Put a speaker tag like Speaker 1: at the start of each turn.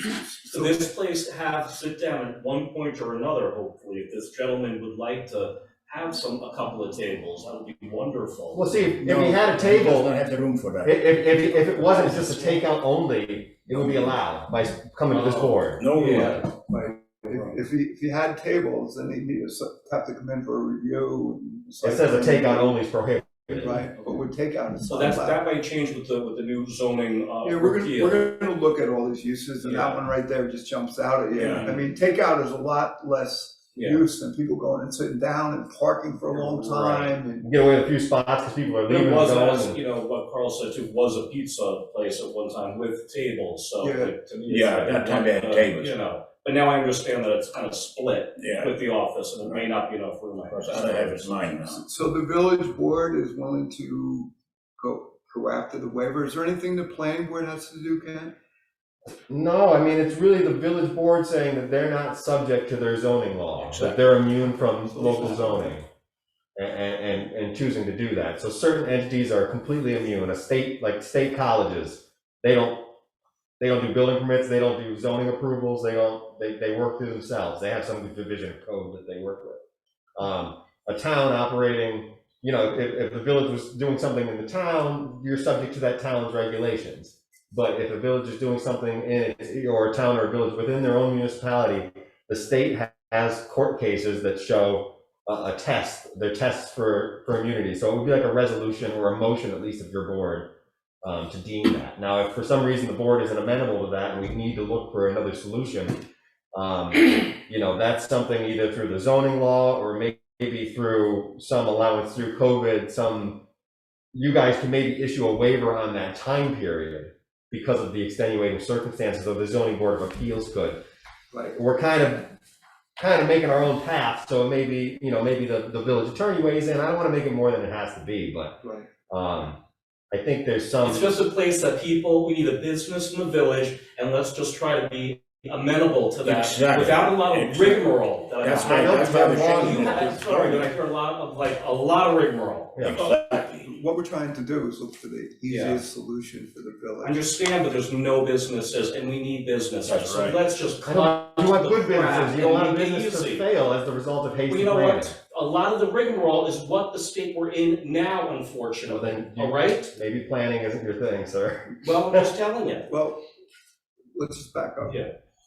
Speaker 1: So this place have sit down at one point or another, hopefully, if this gentleman would like to have some, a couple of tables, that would be wonderful.
Speaker 2: Well, see, if if
Speaker 3: No,
Speaker 2: we had a
Speaker 3: He does
Speaker 2: table,
Speaker 3: not have the room for
Speaker 2: i-
Speaker 3: that.
Speaker 2: if, if, if it wasn't just a takeout only, it would be allowed by coming to this board.
Speaker 3: No
Speaker 1: Yeah.
Speaker 3: room.
Speaker 4: If, if he, if he had tables, then he'd need to s- have to come in for a review and.
Speaker 2: It says a takeout only is prohibited.
Speaker 4: Right, but with takeout. it's
Speaker 1: So that's,
Speaker 4: allowed.
Speaker 1: that might change with the, with the new zoning, uh,
Speaker 4: Yeah, we're gonna,
Speaker 1: repeal.
Speaker 4: we're gonna look at all these uses, and that
Speaker 1: Yeah.
Speaker 4: one right there just jumps out at you.
Speaker 3: Yeah.
Speaker 4: I mean, takeout is a lot less
Speaker 1: Yeah.
Speaker 4: use than people going and sitting down and parking for a long
Speaker 1: Right.
Speaker 4: time, and
Speaker 2: Get away with a few spots because people are leaving
Speaker 1: It
Speaker 2: and
Speaker 1: was,
Speaker 2: going.
Speaker 1: as, you know, what Carl said too, was a pizza place at one time with tables, so
Speaker 4: Yeah.
Speaker 1: like, to me. it's
Speaker 3: Yeah,
Speaker 1: like,
Speaker 3: that time they had
Speaker 1: uh,
Speaker 3: tables.
Speaker 1: You know, but now I understand that it's kind of split
Speaker 3: Yeah,
Speaker 1: with the office, and there may not be enough room. I
Speaker 3: because I don't have his line now.
Speaker 4: so the village board is willing to go, go after the waiver. Is there anything the planning board has to do, Ken?
Speaker 2: No, I mean, it's really the village board saying that they're not subject to their zoning law, that
Speaker 3: Exactly.
Speaker 2: they're immune from local zoning. And, and, and choosing to do that. So certain entities are completely immune, a state, like state colleges, they don't, they don't do building permits, they don't do zoning approvals, they don't, they, they work through themselves. They have some division of code that they work with. Um, a town operating, you know, if, if the village was doing something in the town, you're subject to that town's regulations. But if a village is doing something in, its- or a town or a village within their own municipality, the state ha- has court cases that show a, a test, they're tests for, for immunity. So it would be like a resolution or a motion, at least of your board, um, to deem that. Now, if for some reason the board isn't amenable to that and we need to look for another solution, um, you know, that's something either through the zoning law or may- maybe through some allowance through COVID, some, you guys can maybe issue a waiver on that time period because of the extenuating circumstances of the zoning board of appeals could.
Speaker 4: Right.
Speaker 2: We're kind of, kind of making our own path, so maybe, you know, maybe the, the village attorney weighs in, I don't wanna make it more than it has to be, but,
Speaker 4: Right.
Speaker 2: um, I think there's some.
Speaker 1: It's just a place that people, we need a business in the village, and let's just try to be amenable to that
Speaker 3: Exactly.
Speaker 1: without a lot of
Speaker 3: Exactly.
Speaker 1: rigmarole that I.
Speaker 3: That's
Speaker 2: I
Speaker 3: right,
Speaker 2: know
Speaker 3: that's
Speaker 2: it's not
Speaker 3: why the
Speaker 2: wrong.
Speaker 3: change
Speaker 1: You have, I'm
Speaker 3: is.
Speaker 1: sorry, but I hear a lot of, like, a lot of rigmarole.
Speaker 2: Yeah.
Speaker 3: Exactly.
Speaker 4: What we're trying to do is look for the
Speaker 1: Yeah.
Speaker 4: easiest solution for the village.
Speaker 1: Understand that there's no businesses and we need businesses,
Speaker 3: That's
Speaker 1: so
Speaker 3: right.
Speaker 1: let's just.
Speaker 2: I don't, you want good
Speaker 1: crap
Speaker 2: businesses, you don't
Speaker 1: and
Speaker 2: want a
Speaker 1: make it
Speaker 2: business to
Speaker 1: easy.
Speaker 2: fail as the result of
Speaker 1: Well,
Speaker 2: hasty
Speaker 1: you know
Speaker 2: planning.
Speaker 1: what, a lot of the rigmarole is what the state we're in now,
Speaker 2: Well,
Speaker 1: unfortunately,
Speaker 2: then, you-
Speaker 1: all right?
Speaker 2: maybe planning isn't your thing, sir.
Speaker 1: Well, I'm just telling you,
Speaker 4: Well, let's just back up.
Speaker 1: Yeah.